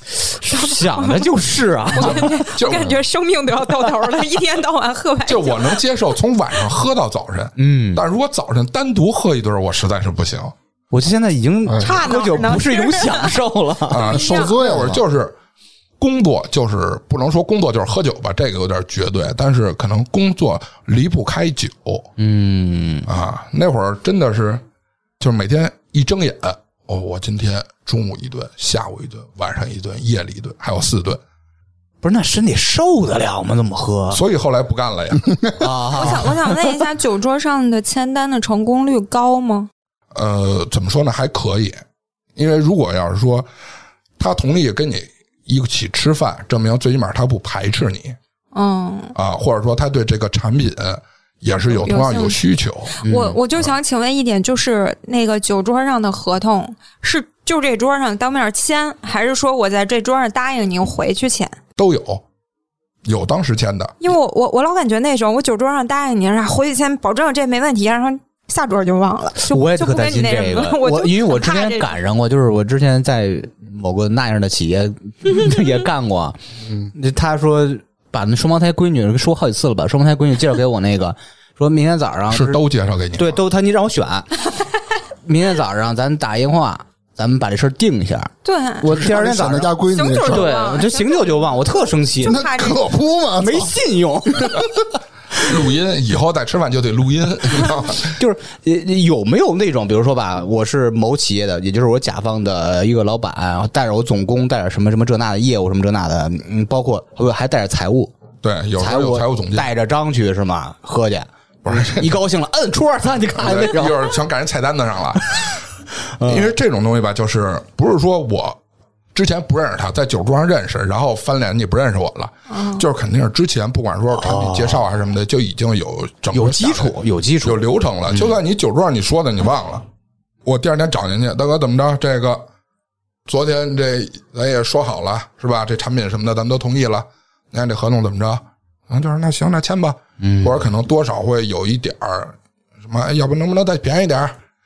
想的就是啊，就感觉生命都要到头了，一天到晚喝 白就酒。我能接受从晚上喝到早晨，嗯，但如果早晨单独喝一顿，我实在是不行我现在已经差哪喝儿酒呢不是一种享受了，啊，受罪那会儿了，就是工作，就是不能说工作就是喝酒吧，这个有点绝对，但是可能工作离不开酒 嗯，啊。那会儿真的是，就是每天一睁眼，哦，我今天中午一顿，下午一顿，晚上一顿，夜里一顿，还有四顿，不是那身体受得了吗？这么喝所以后来不干了呀。我啊？想我想问一下，酒桌上的签单的成功率高吗？呃，怎么说呢，还可以，因为如果要是说他同意跟你一起吃饭，证明最起码他不排斥你嗯，啊，或者说他对这个产品也是有有同样有兴需求。嗯我我就想请问一点，就是那个酒桌上的合同是就这桌上当面签，还是说我在这桌上答应您回去签？都有，有当时签的，因为我我我老感觉那种，我酒桌上答应你，然后回去先保证这没问题，然后下桌就忘了，就我也就特不担跟你心那什这么个，，就因为我很之怕前这种赶上过，就是我之前在某个那样的企 业也干过，他说把那双胞胎闺女说好几次了吧，双胞胎闺女介绍给我那个，说明天早上是都介绍给你。啊对，都他你让我 选，明天早上咱打电话，咱们把这事儿定一下。对，我第二天早上想着家闺行女走这事儿对，忘我这醒酒就忘，我特生气就，那怕这可不嘛，没操信用。录音以后再吃饭就得录音， 你知道吗？就是呃有没有那种，比如说吧，我是某企业的，也就是我甲方的呃一个老板，啊带着我总工，带着什么什么这那的业务什么这那的，嗯，包括呃还带着财务，对，有时财候哦有财务总监，带着张去是吗？喝去，不是一高兴了，摁出二三，你 看对那一会种，儿想赶人菜单子上了。 因为这种东西吧，就是不是说我之前不认识他，在酒桌上认识，然后翻脸你不认识我了，就是肯定是之前不管说是产品介绍啊什么的，就已经有整个有基下来础，有基础有，流程嗯了。就算你酒桌上你说的你忘了，我第二天找您去，大哥怎么着？这个昨天这咱也说好了是吧？这产品什么的咱们都同意了，你看这嗯嗯合同怎么着？然后就是那行那签吧，或者可能多少会有一点儿什妈，哎要不能不能再便宜点儿？